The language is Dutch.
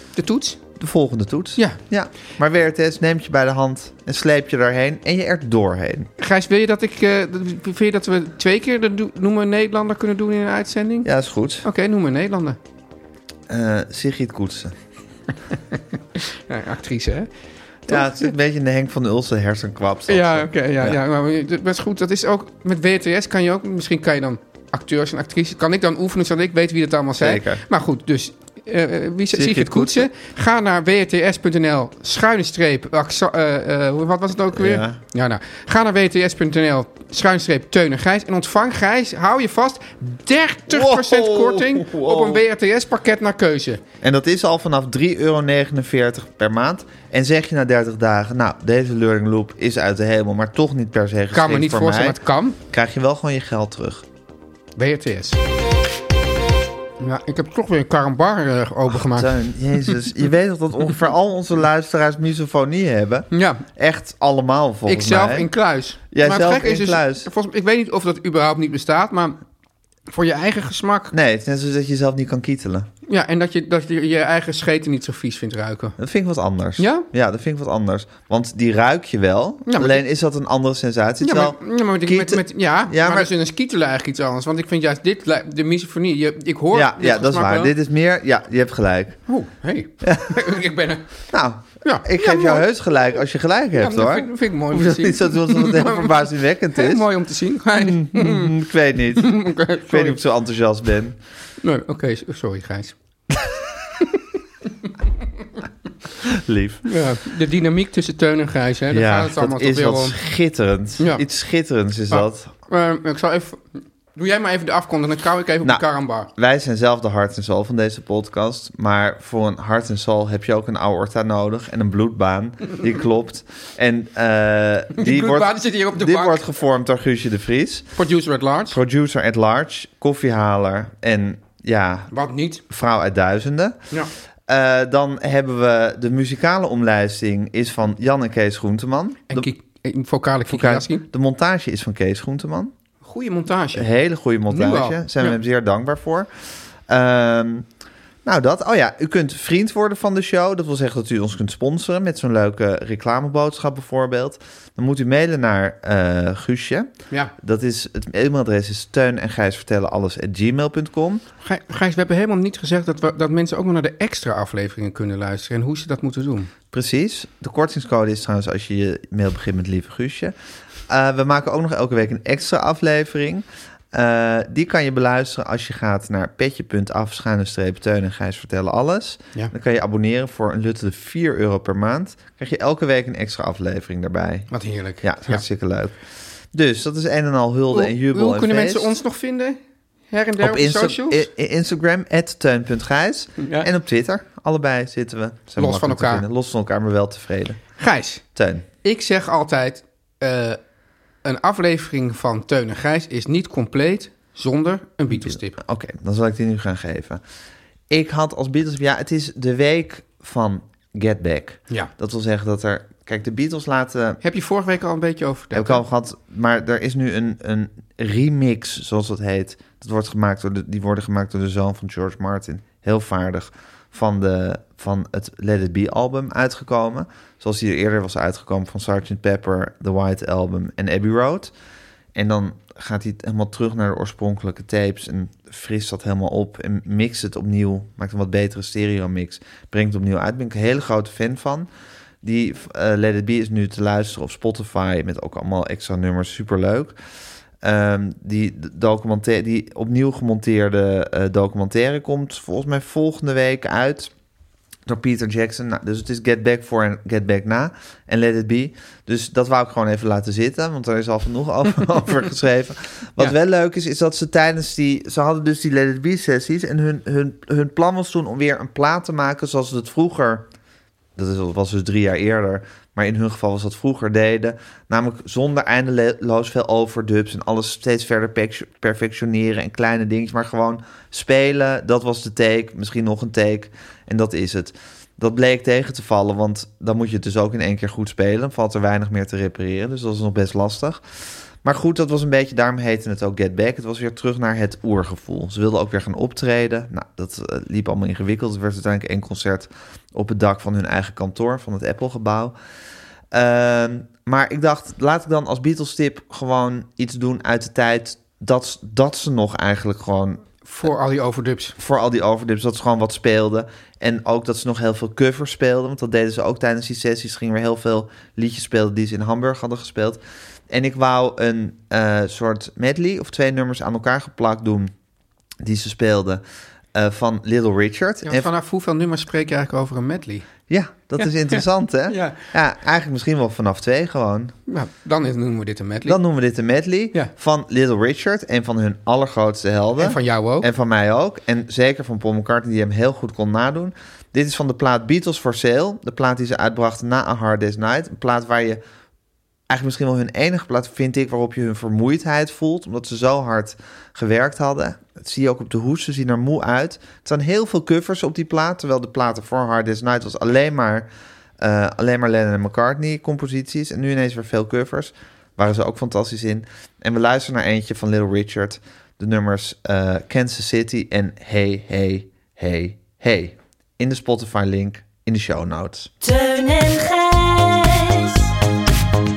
De toets? De volgende toets. Ja. ja. Maar WRTS neemt je bij de hand en sleep je daarheen en je er doorheen. Gijs, wil je dat, ik, eh, dat- vind je dat we twee keer de do- Noem een Nederlander kunnen doen in een uitzending? Ja, is goed. Oké, noem een Nederlander. Eh Sigrid Koetsen. Ja, actrice, hè? Ja, het zit een beetje in de Henk van Ulsen hersenkwap. Ja, oké. ja, ja. eh, Ja. maar dat is goed. Dat is ook met WTS kan je ook. Misschien kan je dan acteurs en actrices. Kan ik dan oefenen zodat ik weet wie dat allemaal zijn. Zeker. Maar goed, dus. eh eh, wie Sigrid zegt Sigrid Koetsen? Ga naar wts.nl schuine streep. acce- eh, eh, hoe- wat was het ook weer? Ja. nou. Ga naar wts.nl schuine streep Teun en Gijs. En ontvang Gijs, hou je vast, 30% Wow, korting op een wow. WTS pakket naar keuze. En dat is al vanaf 3,49 euro per maand. En zeg je na 30 dagen, nou, deze learning loop is uit de hemel, maar toch niet per se geschikt Kan me niet voor voorstellen, mij, maar het kan. krijg je wel gewoon je geld terug. WRTS. Ja, ik heb toch weer een karambar eh, opengemaakt. Teun, jezus, je weet toch dat ongeveer al onze luisteraars misofonie hebben? ja, Echt allemaal, volgens ikzelf mij. in kluis. Jij maar het zelf gekke is in dus, kluis. Volgens, ik weet niet of dat überhaupt niet bestaat, maar voor je eigen gesmak. Nee, het is net zoals dat je jezelf niet kan kietelen. Ja, en dat je dat je, je eigen scheten niet zo vies vindt ruiken. Dat vind ik wat anders. Ja? Ja, dat vind ik wat anders. Want die ruik je wel. maar- Alleen is dat een andere sensatie. Ja, maar, terwijl ja, maar, met, met, kieten- met- ja, maar, maar- dat is een skietelen eigenlijk iets anders. Want ik vind juist dit, li- de misofonie, je, ik hoor ja, dit ja, dat is gesmak waar. wel. Dit is meer... Ja, je hebt gelijk. Oeh, hey. ik ben er. Nou, Ja, ik ja, geef jou mooi. heus gelijk als je gelijk Ja, hebt, dat hoor. vind, vind ik mooi om Hoef te dat niet zien. zo te doen alsof het heel verbazingwekkend Heel is. mooi om te zien. Gijs. Mm, ik weet niet. Ik Oké, weet sorry. niet of ik zo enthousiast ben. Nee, oké, s- sorry Gijs. Lief. Ja, de dynamiek tussen Teun en Gijs, hè, daar gaat Ja, het allemaal dat toch is weer wat om. schitterend. Ja. Iets schitterends is Ah. dat. Eh, ik zal even... Doe jij maar even de afkondiging, dan kauw ik even Nou. op de karambar. Wij zijn zelf de hart en ziel van deze podcast. Maar voor een hart en ziel heb je ook een aorta nodig. En een bloedbaan. Die klopt. En eh, die, bloedbaan wordt, zit hier op de die bank. wordt gevormd door Guusje de Vries. Producer at large. Producer at large. Koffiehaler. En ja, Wat niet. vrouw uit duizenden. Ja. Eh, dan hebben we de muzikale omlijsting is van Jan en Kees Groenteman. En de, ki- eh, vocale Kikiraski. de montage is van Kees Groenteman. Goeie Een montage. hele goede Nu al. montage. Zijn we Ja. hem zeer dankbaar voor. Ehm, nou, dat. Oh ja, u kunt vriend worden van de show. Dat wil zeggen dat u ons kunt sponsoren met zo'n leuke reclameboodschap bijvoorbeeld. Dan moet u mailen naar eh, Guusje. Ja. Dat is, het mailadres is steun en gijs vertellen alles at gmail.com. Gij- Gijs, we hebben helemaal niet gezegd dat, we, dat mensen ook nog naar de extra afleveringen kunnen luisteren. En hoe ze dat moeten doen. Precies. De kortingscode is trouwens als je je mail begint met lieve Guusje. Eh, we maken ook nog elke week een extra aflevering. Eh, die kan je beluisteren als je gaat naar petje.af, schuine streep, Teun en Gijs vertellen alles. Ja. Dan kan je abonneren voor een luttele 4 euro per maand. Krijg je elke week een extra aflevering daarbij. Wat heerlijk. Ja, dat is hartstikke leuk. Dus dat is een en al hulde en jubel Hoe en kunnen feest. mensen ons nog vinden? her en der op, de Insta- eh, socials? i- i- Instagram, teun.gijs. Ja. En op Twitter, allebei zitten we. Zijn we van makkelijk te elkaar. vinden. Los van elkaar, maar wel tevreden. Gijs, Teun. ik zeg altijd... eh, een aflevering van Teun en Gijs is niet compleet zonder een Beatles-tip. Oké, dan zal ik die nu gaan geven. Ik had als Beatles... Ja, het is de week van Get Back. Ja. Dat wil zeggen dat er... Kijk, de Beatles laten... Heb je vorige week al een beetje over verteld? Heb ik al gehad, maar er is nu een, een remix, zoals dat heet. Dat wordt gemaakt door de, die worden gemaakt door de zoon van George Martin. Heel vaardig. Van, de, van het Let It Be album uitgekomen. Zoals die er eerder was uitgekomen van Sgt. Pepper, The White Album en Abbey Road. En dan gaat hij het helemaal terug naar de oorspronkelijke tapes en frist dat helemaal op en mixt het opnieuw. Maakt een wat betere stereo mix, brengt het opnieuw uit. Ben ik een hele grote fan van. Die eh, Let It Be is nu te luisteren op Spotify met ook allemaal extra nummers, superleuk. Ehm, die, d- documentaire, die opnieuw gemonteerde eh, documentaire komt volgens mij volgende week uit door Peter Jackson. Nou, dus het is Get Back voor en Get Back na. En Let It Be. Dus dat wou ik gewoon even laten zitten. Want er is al genoeg over, over geschreven. Wat Ja. wel leuk is, is dat ze tijdens die... Ze hadden dus die Let It Be sessies. En hun, hun, hun plan was toen om weer een plaat te maken zoals het vroeger... Dat is, was dus drie jaar eerder. Maar in hun geval was dat vroeger deden. Namelijk zonder eindeloos veel overdubs. En alles steeds verder pec- perfectioneren. En kleine dingetjes. Maar gewoon spelen. Dat was de take. Misschien nog een take. En dat is het. Dat bleek tegen te vallen. Want dan moet je het dus ook in één keer goed spelen. Dan valt er weinig meer te repareren. Dus dat is nog best lastig. Maar goed, dat was een beetje, daarom heette het ook Get Back. Het was weer terug naar het oergevoel. Ze wilden ook weer gaan optreden. Nou, dat eh, liep allemaal ingewikkeld. Het werd uiteindelijk één concert op het dak van hun eigen kantoor, van het Apple-gebouw. Ehm, maar ik dacht, laat ik dan als Beatles-tip gewoon iets doen uit de tijd dat, dat ze nog eigenlijk gewoon Voor al die overdubs. voor al die overdubs, dat ze gewoon wat speelden. En ook dat ze nog heel veel covers speelden. Want dat deden ze ook tijdens die sessies. Ze gingen weer heel veel liedjes spelen die ze in Hamburg hadden gespeeld. En ik wou een eh, soort medley of twee nummers aan elkaar geplakt doen. Die ze speelden eh, van Little Richard. Ja, en want vanaf hoeveel nummers spreek je eigenlijk over een medley? ja dat is interessant hè? Ja. eigenlijk misschien wel vanaf twee gewoon. Nou, dan is- noemen we dit een medley. Dan noemen we dit een medley Ja. van Little Richard. Een van hun allergrootste helden. En van jou ook. En van mij ook. En zeker van Paul McCartney, die hem heel goed kon nadoen. Dit is van de plaat Beatles for Sale. De plaat die ze uitbrachten na A Hard Day's Night. Een plaat waar je eigenlijk misschien wel hun enige plaat vind ik... waarop je hun vermoeidheid voelt, omdat ze zo hard gewerkt hadden. Dat zie je ook op de hoes, ze zien er moe uit. Er staan heel veel covers op die plaat... terwijl de platen voor Hard Day's Night was alleen maar... eh, alleen maar Lennon en McCartney composities. En nu ineens weer veel covers. Waren ze ook fantastisch in. En we luisteren naar eentje van Little Richard. De nummers eh, Kansas City en Hey, Hey, Hey, Hey. In de Spotify link in de show notes. Teun en Gijs.